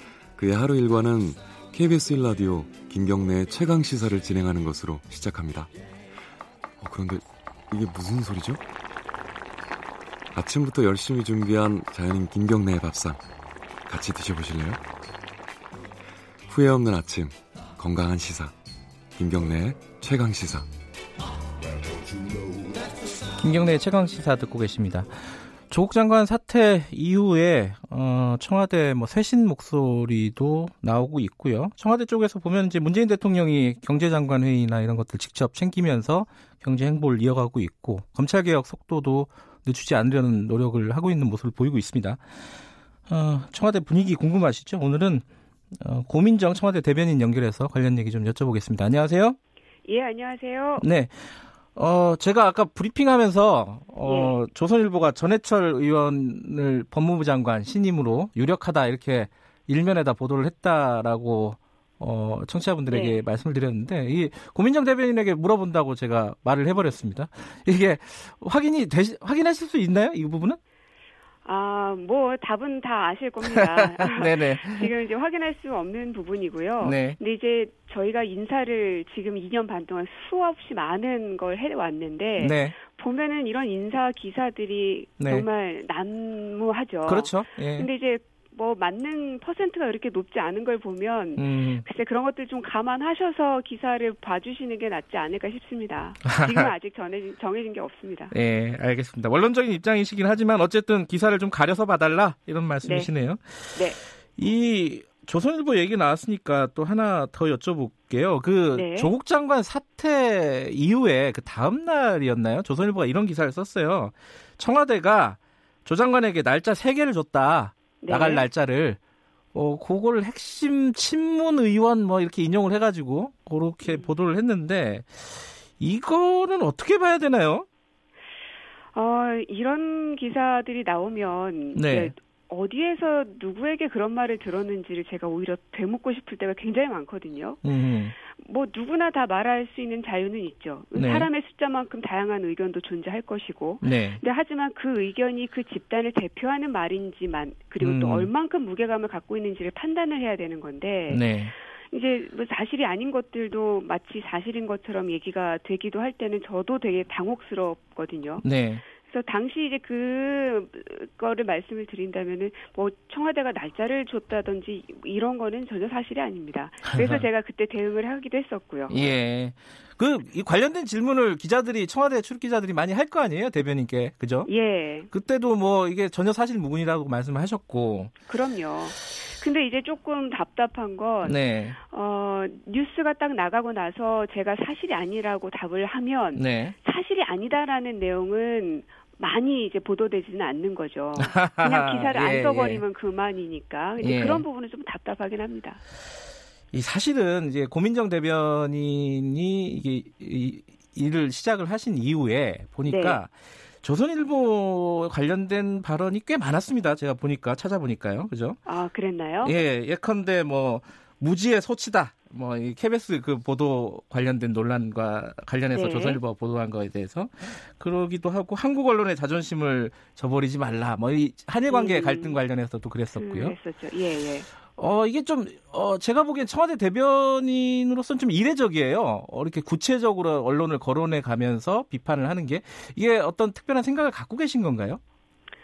그의 하루 일과는 KBS 1라디오 김경래의 최강 시사를 진행하는 것으로 시작합니다. 어, 그런데 이게 무슨 소리죠? 아침부터 열심히 준비한 자연인 김경래의 밥상 같이 드셔보실래요? 후회 없는 아침 건강한 시사 김경래의 최강 시사 김경래의 최강 시사 듣고 계십니다. 조국 장관 사태 이후에 어, 청와대 뭐 쇄신 목소리도 나오고 있고요. 청와대 쪽에서 보면 이제 문재인 대통령이 경제장관 회의나 이런 것들 직접 챙기면서 경제 행보를 이어가고 있고 검찰 개혁 속도도 늦추지 않으려는 노력을 하고 있는 모습을 보이고 있습니다. 어, 청와대 분위기 궁금하시죠? 오늘은 어, 고민정 청와대 대변인 연결해서 관련 얘기 좀 여쭤보겠습니다. 안녕하세요. 예, 안녕하세요. 네. 어, 제가 아까 브리핑하면서 어, 예. 조선일보가 전해철 의원을 법무부 장관 신임으로 유력하다 이렇게 일면에다 보도를 했다라고 어, 청취자분들에게 네. 말씀을 드렸는데 이 고민정 대변인에게 물어본다고 제가 말을 해버렸습니다. 이게 확인이 되시, 확인하실 수 있나요? 이 부분은? 아, 뭐 답은 다 아실 겁니다. 네네. 지금 이제 확인할 수 없는 부분이고요. 네. 근데 이제 저희가 인사를 지금 2년 반 동안 수없이 많은 걸 해왔는데 네. 보면은 이런 인사 기사들이 네. 정말 난무하죠. 그렇죠. 예. 근데 이제 뭐 맞는 퍼센트가 그렇게 높지 않은 걸 보면 음. 글쎄 그런 것들 좀 감안하셔서 기사를 봐주시는 게 낫지 않을까 싶습니다. 지금 아직 정해진, 정해진 게 없습니다. 네, 알겠습니다. 원론적인 입장이시긴 하지만 어쨌든 기사를 좀 가려서 봐달라 이런 말씀이시네요. 네. 네. 이 조선일보 얘기 나왔으니까 또 하나 더 여쭤볼게요. 그 네. 조국 장관 사태 이후에 그 다음 날이었나요? 조선일보가 이런 기사를 썼어요. 청와대가 조 장관에게 날짜 3개를 줬다. 네. 나갈 날짜를 어 그거를 핵심 친문 의원 뭐 이렇게 인용을 해가지고 그렇게 음. 보도를 했는데 이거는 어떻게 봐야 되나요? 어 이런 기사들이 나오면 네. 어디에서 누구에게 그런 말을 들었는지를 제가 오히려 되묻고 싶을 때가 굉장히 많거든요. 음. 뭐 누구나 다 말할 수 있는 자유는 있죠. 네. 사람의 숫자만큼 다양한 의견도 존재할 것이고. 네. 근데 하지만 그 의견이 그 집단을 대표하는 말인지만 그리고 음. 또 얼만큼 무게감을 갖고 있는지를 판단을 해야 되는 건데. 네. 이제 뭐 사실이 아닌 것들도 마치 사실인 것처럼 얘기가 되기도 할 때는 저도 되게 당혹스럽거든요. 네. 그래서 당시 이제 그 거를 말씀을 드린다면은 뭐 청와대가 날짜를 줬다든지 이런 거는 전혀 사실이 아닙니다. 그래서 제가 그때 대응을 하기도 했었고요. 예. 그 관련된 질문을 기자들이 청와대 출입 기자들이 많이 할 거 아니에요 대변인께 그죠? 예. 그때도 뭐 이게 전혀 사실 무근이라고 말씀하셨고. 그럼요. 근데 이제 조금 답답한 건 네. 어, 뉴스가 딱 나가고 나서 제가 사실이 아니라고 답을 하면 네. 사실이 아니다라는 내용은 많이 이제 보도되지는 않는 거죠. 그냥 기사를 예, 안 써버리면 예. 그만이니까. 이제 예. 그런 부분은 좀 답답하긴 합니다. 이 사실은 이제 고민정 대변인이 이게 이, 일을 시작을 하신 이후에 보니까 네. 조선일보 관련된 발언이 꽤 많았습니다. 제가 보니까 찾아보니까요. 그죠? 아, 그랬나요? 예, 예컨대 뭐 무지의 소치다. 뭐 이 KBS 그 보도 관련된 논란과 관련해서 네. 조선일보가 보도한 거에 대해서 그러기도 하고 한국 언론의 자존심을 저버리지 말라. 뭐 이 한일 관계 음. 갈등 관련해서도 그랬었고요. 음, 그랬었죠. 예, 예. 어, 이게 좀, 어, 제가 보기엔 청와대 대변인으로서는 좀 이례적이에요. 어, 이렇게 구체적으로 언론을 거론해 가면서 비판을 하는 게, 이게 어떤 특별한 생각을 갖고 계신 건가요?